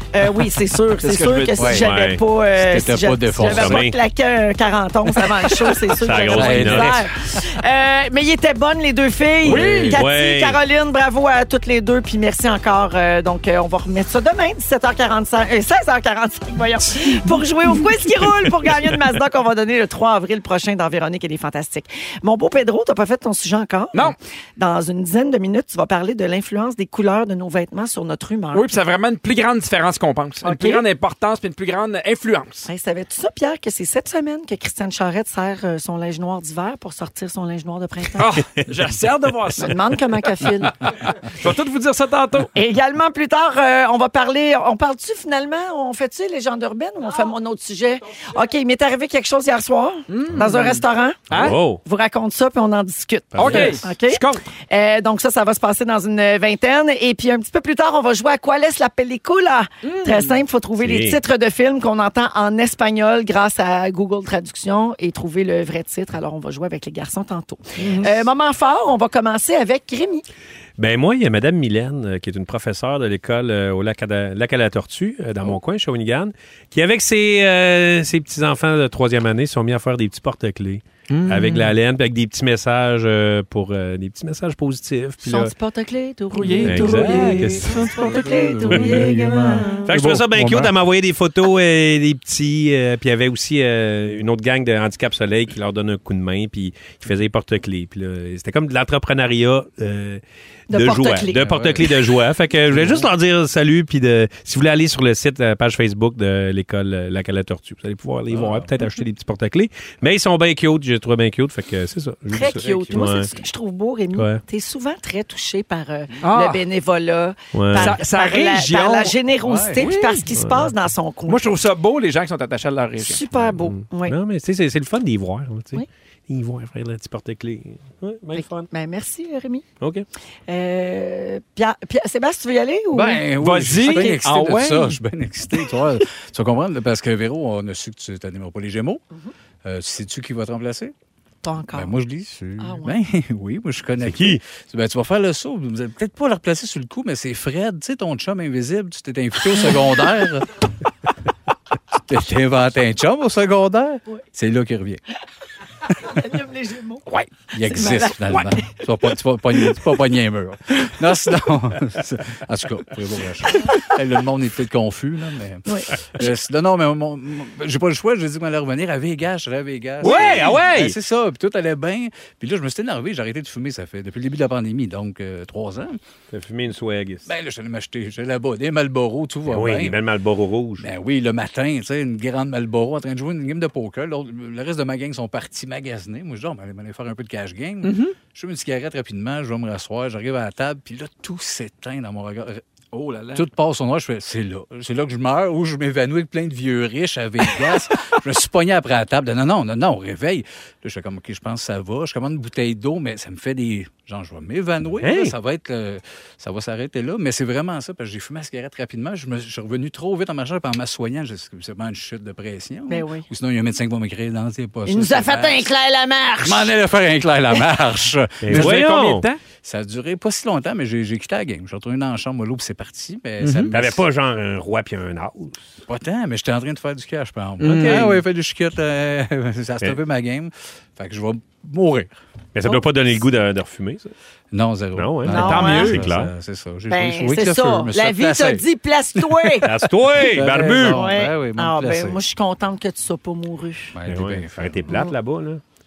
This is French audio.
Euh, oui, c'est sûr. C'est C'est ce que sûr je que, veux dire. si j'avais Ouais. pas, euh, C'était si pas j'avais si défoncé. j'avais pas Jamais. claqué un 40 onces avant le show, c'est sûr Ça que a j'avais grosse pas de minorité. misère. Euh, Mais ils étaient bonnes, les deux filles. Oui. Cathy, Ouais. Caroline, bravo à toutes les deux. Puis merci encore. Euh, donc, euh, on va remettre ça demain, 17h45, euh, 16h45, voyons, pour jouer au quiz qui roule, pour gagner une Mazda qu'on va donner le 3 avril prochain dans Véronique et les Fantastiques. Mon beau Pedro, t'as pas fait ton sujet encore? Non. Dans une dizaine de minutes, tu vas parler de l'influence des couleurs de nos vêtements sur notre humeur. Oui, puis ça a vraiment une plus grande différence qu'on pense. Une Ah. Ok. plus grande importance puis une plus grande influence. Hey, savais-tu ça, Pierre, que c'est cette semaine que Christiane Charette serre euh, son linge noir d'hiver pour sortir son linge noir de printemps? Ah, j'ai assez hâte de voir ça. Je me demande comment qu'elle file. Je vais tout vous dire ça tantôt. Et également, plus tard, euh, on va parler. On parle-tu finalement? On fait-tu les gens urbaines ou on fait mon autre sujet? OK, il m'est arrivé quelque chose hier soir dans un restaurant. Mmh. Hein? Wow. Je vous raconte ça puis on en discute. OK. OK. Je compte. Euh, donc, ça, ça va se passer dans une vingtaine. Et puis, un petit peu plus tard, on va jouer à Quoi laisse la pellicula? Très simple, il faut trouver Si. les titres de films qu'on entend en espagnol grâce à Google Traduction et trouver le vrai titre. Alors, on va jouer avec les garçons tantôt. Euh, moment fort, on va commencer avec Rémi. Ben moi, il y a Madame Mylène, euh, qui est une professeure de l'école euh, au lac à, la- lac à la Tortue, euh, dans mon coin, Shawinigan, qui, avec ses, euh, ses petits-enfants de troisième année, sont mis à faire des petits porte-clés Mm. avec la laine, puis avec des petits messages euh, pour euh, des petits messages positifs. Puis Son là- petit porte-clés, tout Ben, rouillé, tout exact. rouillé. Qu'est-ce que Son petit porte-clés, tout rouillé, gamin. Fait que je trouvais ça bien Bon cute. moment. Elle m'envoyait des photos euh, des petits. euh, puis il y avait aussi euh, une autre gang de Handicap Soleil qui leur donne un coup de main. Puis qui faisait des porte-clés. Puis là, c'était comme de l'entrepreneuriat euh, De de, joie. porte-clés. De porte-clés de joie. Fait que je voulais juste leur dire salut. Puis de, si vous voulez aller sur le site, la page Facebook de l'école euh, Lac à la Tortue, vous allez pouvoir aller voir. Peut-être acheter des petits porte-clés. Mais ils sont bien cute. J'ai trouvé bien cute. Fait que c'est ça. Je Très vous- cute. Moi, Ouais. c'est ce que je trouve beau, Rémi. Ouais. T'es souvent très touché par euh, Ah. le bénévolat, Ouais. par, Sa- sa par la- région. par La, générosité, Ouais. puis Oui. par ce qui se Ouais. passe dans son coin. Moi, je trouve ça beau, les gens qui sont attachés à leur région. Super beau. Oui. Hein? Non, mais tu sais, c'est- c'est le fun d'y voir. hein, tu sais. Ils vont faire le petit porte-clés. Ouais, bien le fun. Ben, merci, Rémi. OK. Euh, Pierre, Pierre- Sébastien, tu veux y aller? Ou... Ben, oui, je suis bien excité Ah de ouais? ça. Je suis bien excité. tu vois. tu vas comprendre, parce que Véro, on a su que tu n'animeras pas les Gémeaux. Euh, Sais-tu qui va te remplacer? Pas encore. Ben, moi, je dis sûr. Ah ouais. Ben, oui, moi, je connais. qui? Ben, tu vas faire le saut. Vous allez peut-être pas le replacer sur le coup, mais c'est Fred, tu sais, ton chum invisible. Tu t'es invité au secondaire. tu t'es inventé un chum au secondaire. C'est là qu'il revient. Allume les Gémeaux. Oui, il C'est existe malade. finalement. Tu vas pas, tu vas pas, tu vas pas pogner un mur. Non, sinon. en tout cas, vous pouvez pas Le monde est peut-être confus, là, mais. Oui. Euh, sinon, non, mais mon- mon- j'ai pas le choix. J'ai dit qu'on allait revenir à Vegas. Je vais à Vegas. Ouais, ah ouais! Ben, c'est ça. Puis tout allait bien. Puis là, je me suis énervé. J'ai arrêté de fumer, ça fait depuis le début de la pandémie, donc euh, trois ans. T'as fumé une swag. Ben là, je suis allé m'acheter. J'allais là-bas. Des Malboro, tout va Ben oui, bien. des belles Marlboro rouges. Ben oui, le matin, tu sais, une grande Malboro en train de jouer une game de poker. L'autre- Le reste de ma gang sont partis magasiner. Moi, je dis, Ah, ben, on va aller- on va aller faire un peu de cash game. Je fume une cigarette rapidement, je vais me rasseoir, j'arrive à la table, puis là, tout s'éteint dans mon regard. Oh là là. Tout passe au noir, je fais, c'est là. C'est là que je meurs ou je m'évanouis avec plein de vieux riches à Vegas. je me suis pogné après la table. de, Non, non, non, non, on réveille. Là, je fais comme, OK, je pense que ça va. Je commande une bouteille d'eau, mais ça me fait des. Genre, je vais m'évanouir. Hey! là, Ça va être. euh, ça va s'arrêter là. Mais c'est vraiment ça, parce que j'ai fumé ma cigarette rapidement. Je, me, je suis revenu trop vite en marchant, puis en m'assoignant, j'ai c'est vraiment une chute de pression. Ben oui. Ou sinon, il y a un médecin qui va m'écrire, non, c'est pas ça, Il nous a c'est fait mal. un clair la marche. Je m'en allais faire un clair la marche. Mais voyons! Oh! Ça a duré pas si longtemps, mais j'ai j'ai quitté la game. J'ai retourné dans la chambre, l'eau, puis c'est parti. Mais ça me- Mhm. T'avais pas genre un roi puis un as. Pas tant, mais j'étais en train de faire du cash, par exemple. Mhm. Ah oui, fait du chiquette. euh, ça a stoppé ma game. Fait que je vais mourir. Mais ça doit pas donner le goût de, de refumer, ça. Non, zéro. Non, hein? Non, Mais tant ouais. mieux. Ça, C'est clair. ça, c'est ça. J'ai- Ben, j'ai joué avec c'est le feu, ça. je me suis La fait vie t'a placer. dit, place-toi. Place-toi, barbu. Ouais. Ben oui, moi, Ah, ben, placé. Eh moi, je suis contente que tu sois pas mouru. Ben, Ben ouais, T'es plate là-bas, là.